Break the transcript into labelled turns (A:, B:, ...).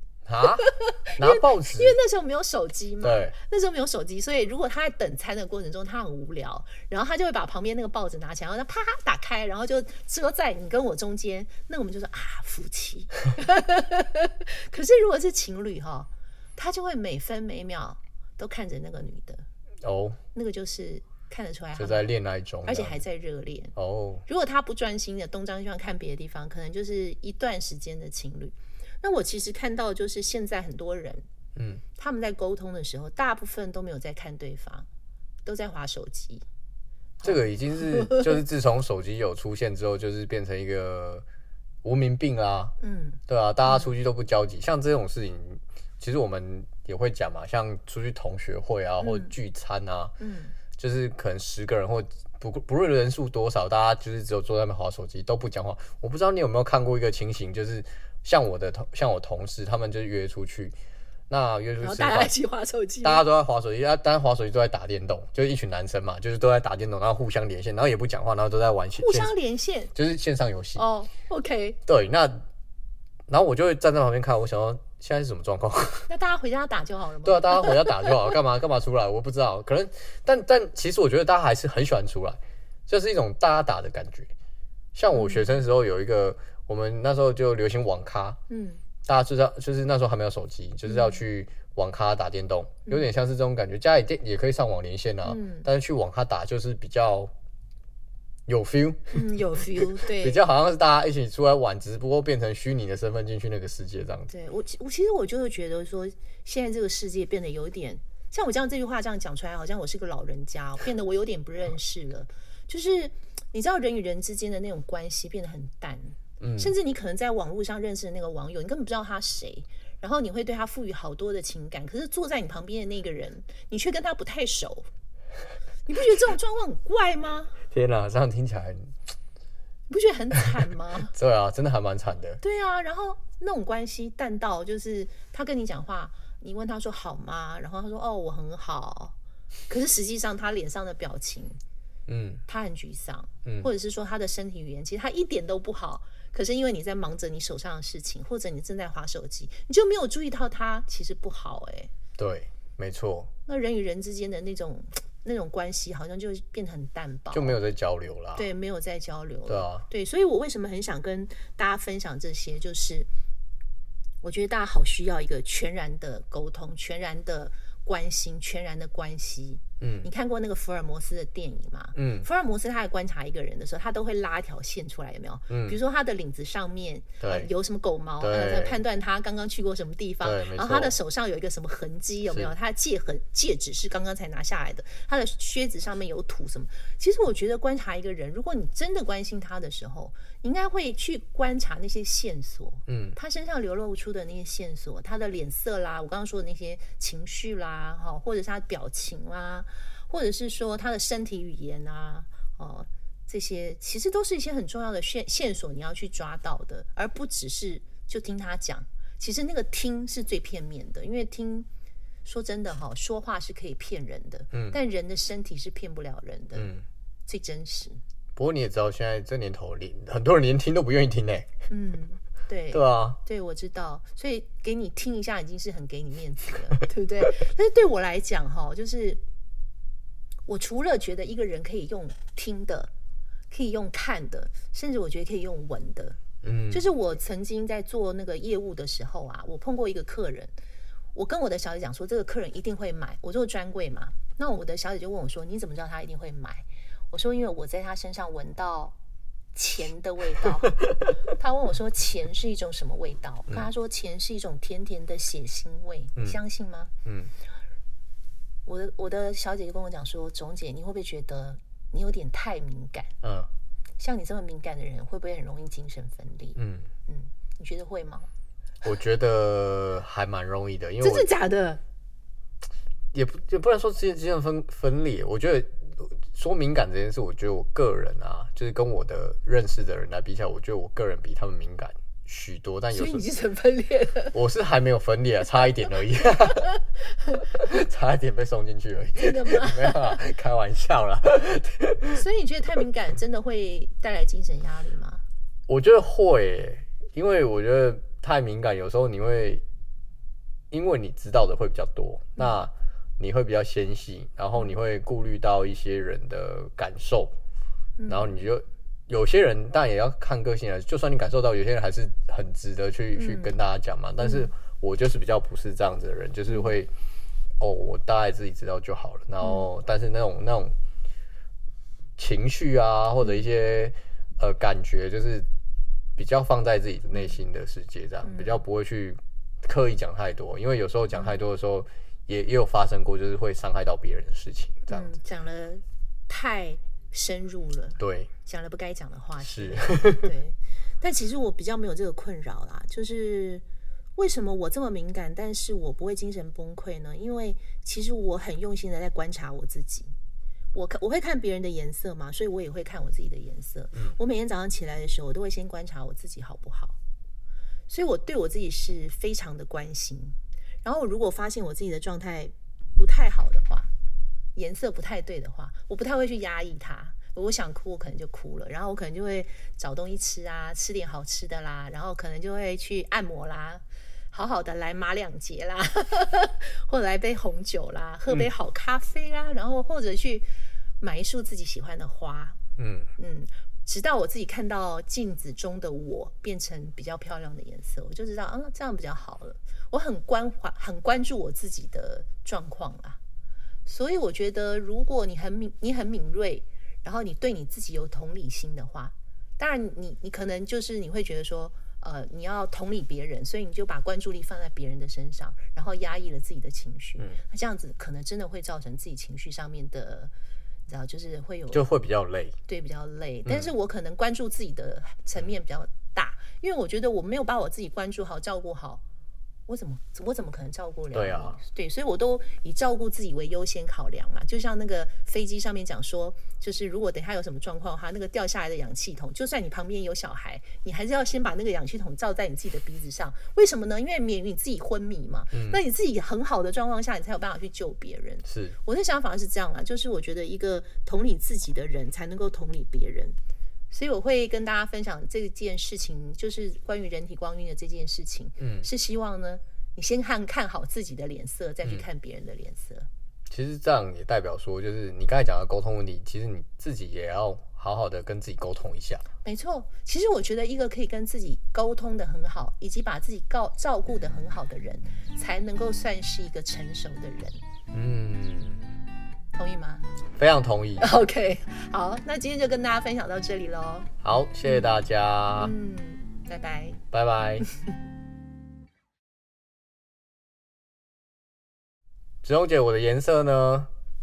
A: 啊，拿报纸
B: 因为，那时候没有手机嘛，
A: 对，
B: 那时候没有手机，所以如果他在等餐的过程中，他很无聊，然后他就会把旁边那个报纸拿起来，然后他啪打开，然后就遮在你跟我中间，那我们就说啊夫妻。 可是如果是情侣哈、他就会每分每秒都看着那个女的，
A: 哦，
B: 那个就是看得出来他
A: 就
B: 们，
A: 在恋爱中，
B: 而且还在热恋。
A: 哦，
B: 如果他不专心的东张西望看别的地方，可能就是一段时间的情侣。那我其实看到就是现在很多人，
A: 嗯，
B: 他们在沟通的时候，大部分都没有在看对方，都在划手机。
A: 这个已经是就是自从手机有出现之后，就是变成一个无名病啦、
B: 嗯，
A: 对啊，大家出去都不交集，像这种事情，其实我们也会讲嘛，像出去同学会啊，或聚餐啊，
B: 嗯，
A: 就是可能十个人或不不论人数多少，大家就是只有坐在那边划手机，都不讲话。我不知道你有没有看过一个情形，就是像我的同像我同事，他们就约出去，那约出
B: 然
A: 去
B: 后
A: 吃
B: 大家
A: 饭
B: 一。起划手机。
A: 大家都在划手机，啊，大家划手机都在打电动，就是一群男生嘛，就是都在打电动，然后互相连线，然后也不讲话，然后都在玩线
B: 互，
A: 线
B: 相连线
A: 就是线上游戏。
B: 哦，OK。
A: 对，那然后我就会站在旁边看，我想说现在是什么状况？
B: 那大家回家打就好了吗？
A: 对啊，大家回家打就好， 干嘛干嘛出来？我不知道，可能但但其实我觉得大家还是很喜欢出来，就是一种大家打的感觉。像
B: 嗯
A: 我学生时候有一个，我们那时候就流行网咖，
B: 嗯，
A: 大家就是要就是那时候还没有手机，就是要去网咖打电动，有点像是这种感觉。家里电也可以上网连线啊，
B: 嗯
A: 但是去网咖打就是比较有 feel，
B: 嗯，有 feel，
A: 比
B: 对。
A: 较好像是大家一起出来玩，只不过变成虚拟的身份进去那个世界这样子。
B: 对我其，我其实我就是觉得说，现在这个世界变得有一点，像我这样这句话这样讲出来，好像我是个老人家哦，变得我有点不认识了。就是你知道，人与人之间的那种关系变得很淡，
A: 嗯
B: 甚至你可能在网络上认识的那个网友，你根本不知道他谁，然后你会对他赋予好多的情感，可是坐在你旁边的那个人，你却跟他不太熟，你不觉得这种状况很怪吗？
A: 天哪、这样听起来，
B: 你不觉得很惨吗？
A: 对啊，真的还蛮惨的。
B: 对啊，然后那种关系淡到就是他跟你讲话，你问他说好吗？然后他说哦我很好，可是实际上他脸上的表情
A: 嗯
B: 他很沮丧，
A: 嗯
B: 或者是说他的身体语言其实他一点都不好，可是因为你在忙着你手上的事情，或者你正在划手机，你就没有注意到他其实不好、欸。
A: 对，没错，
B: 那人与人之间的那种那种关系，好像就变得很淡薄，
A: 就没有在交流啦。
B: 对，没有再交流了。
A: 对啊，
B: 对，所以我为什么很想跟大家分享这些，就是我觉得大家好需要一个全然的沟通、全然的关心、全然的关系。
A: 嗯
B: 你看过那个福尔摩斯的电影吗？
A: 嗯，
B: 福尔摩斯他在观察一个人的时候，他都会拉一条线出来，有没有？
A: 嗯
B: 比如说他的领子上面、呃
A: 对、
B: 有什么狗毛，
A: 对
B: 呃，在判断他刚刚去过什么地方
A: 对没，
B: 然后
A: 错
B: 他的手上有一个什么痕迹，有没有？
A: 是
B: 他的戒痕戒指是刚刚才拿下来的，他的靴子上面有土什么？其实我觉得观察一个人，如果你真的关心他的时候，你应该会去观察那些线索。
A: 嗯
B: 他身上流露出的那些线索，他的脸色啦，我刚刚说的那些情绪啦，哈，或者是他的表情啦，或者是说他的身体语言啊，哦，这些其实都是一些很重要的线线索，你要去抓到的，而不只是就听他讲。其实那个听是最片面的，因为听说真的哈、说话是可以骗人的，
A: 嗯
B: 但人的身体是骗不了人的，
A: 嗯。
B: 最真实。
A: 不过你也知道，现在这年头连很多人连听都不愿意听呢、
B: 嗯，对。
A: 对啊，
B: 对，我知道，所以给你听一下已经是很给你面子了，对不对？但是对我来讲，哈，就是我除了觉得一个人可以用听的，可以用看的，甚至我觉得可以用闻的，
A: 嗯，
B: 就是我曾经在做那个业务的时候啊，我碰过一个客人，我跟我的小姐讲说，这个客人一定会买，我做专柜嘛，那我的小姐就问我说，你怎么知道他一定会买？我说，因为我在他身上闻到钱的味道。 他问我说，钱是一种什么味道？
A: 嗯
B: 我跟他说，钱是一种甜甜的血腥味，你相信吗？
A: 嗯，
B: 我的我的小姐就跟我讲说，总姐，你会不会觉得你有点太敏感？
A: 嗯
B: 像你这么敏感的人，会不会很容易精神分裂？
A: 嗯，
B: 嗯，你觉得会吗？
A: 我觉得还蛮容易的，因为
B: 真
A: 我
B: 的假的？
A: 也不也不能说直接精神分分裂，我觉得说敏感这件事，我觉得我个人啊，就是跟我的认识的人来比起来，我觉得我个人比他们敏感许多，但有
B: 所以
A: 时
B: 你
A: 候
B: 精神分裂了，
A: 我是还没有分裂、啊，差一点而已， 差一点被送进去而已，
B: 真的吗？
A: 没有啦，开玩笑啦。
B: 所以你觉得太敏感真的会带来精神压力吗？
A: 我觉得会耶，因为我觉得太敏感，有时候你会因为你知道的会比较多，那你会比较纤细，然后你会顾虑到一些人的感受，
B: 嗯
A: 然后你就有些人，但也要看个性啊。就算你感受到有些人还是很值得去去
B: 嗯
A: 跟大家讲嘛，但是我就是比较不是这样子的人，就是会
B: 嗯
A: 哦，我大概自己知道就好了。然后，但是那种那种情绪啊，或者一些
B: 嗯
A: 呃感觉，就是比较放在自己内心的世界，这样、
B: 嗯
A: 比较不会去刻意讲太多，因为有时候讲太多的时
B: 嗯
A: 候，也也有发生过，就是会伤害到别人的事情，这样
B: 嗯
A: 子。，
B: 讲了太深入了，
A: 对，
B: 讲了不该讲的话题
A: 是，
B: 对，但其实我比较没有这个困扰啦，就是为什么我这么敏感，但是我不会精神崩溃呢？因为其实我很用心的在观察我自己。我看我会看别人的颜色嘛，所以我也会看我自己的颜色。我每天早上起来的时候，我都会先观察我自己好不好，所以我对我自己是非常的关心。然后如果发现我自己的状态不太好的话，颜色不太对的话，我不太会去压抑它。我想哭，我可能就哭了，然后我可能就会找东西吃啊，吃点好吃的啦，然后可能就会去按摩啦，好好的来马两节啦， 或者来杯红酒啦，喝杯好咖啡啦，然后或者去买一束自己喜欢的花，
A: 嗯
B: 嗯，直到我自己看到镜子中的我变成比较漂亮的颜色，我就知道，啊，这样比较好了。我很关怀，很关注我自己的状况啦。所以我觉得，如果你很敏，你很敏锐，然后你对你自己有同理心的话，当然你你可能就是你会觉得说，呃，你要同理别人，所以你就把关注力放在别人的身上，然后压抑了自己的情绪，那这样子可能真的会造成自己情绪上面的，你知道，就是会有
A: 就会比较累。
B: 对比较累，
A: 嗯
B: 但是我可能关注自己的层面比较大，因为我觉得我没有把我自己关注好、照顾好，我怎么我怎么可能照顾了你？
A: 对啊
B: 对，所以我都以照顾自己为优先考量嘛。就像那个飞机上面讲说，就是如果等一下有什么状况的话，那个掉下来的氧气筒，就算你旁边有小孩，你还是要先把那个氧气筒罩在你自己的鼻子上。为什么呢？因为免于你自己昏迷嘛。
A: 嗯
B: 那你自己很好的状况下，你才有办法去救别人。
A: 是
B: 我的想法是这样啦，就是我觉得一个同理自己的人才能够同理别人，所以我会跟大家分享这件事情，就是关于人体光晕的这件事情，
A: 嗯
B: 是希望呢，你先看看好自己的脸色，再去看别人的脸色。
A: 其实这样也代表说，就是你刚才讲的沟通问题，其实你自己也要好好的跟自己沟通一下。
B: 没错，其实我觉得一个可以跟自己沟通的很好，以及把自己告照顾的很好的人，才能够算是一个成熟的人，
A: 嗯，
B: 同意吗
A: 非常同 意。
B: ？OK，好，那今天就跟大家分享到这里喽。
A: 好，谢谢大家，
B: 嗯，拜拜。
A: 拜 拜。子荣姐，我的颜色呢？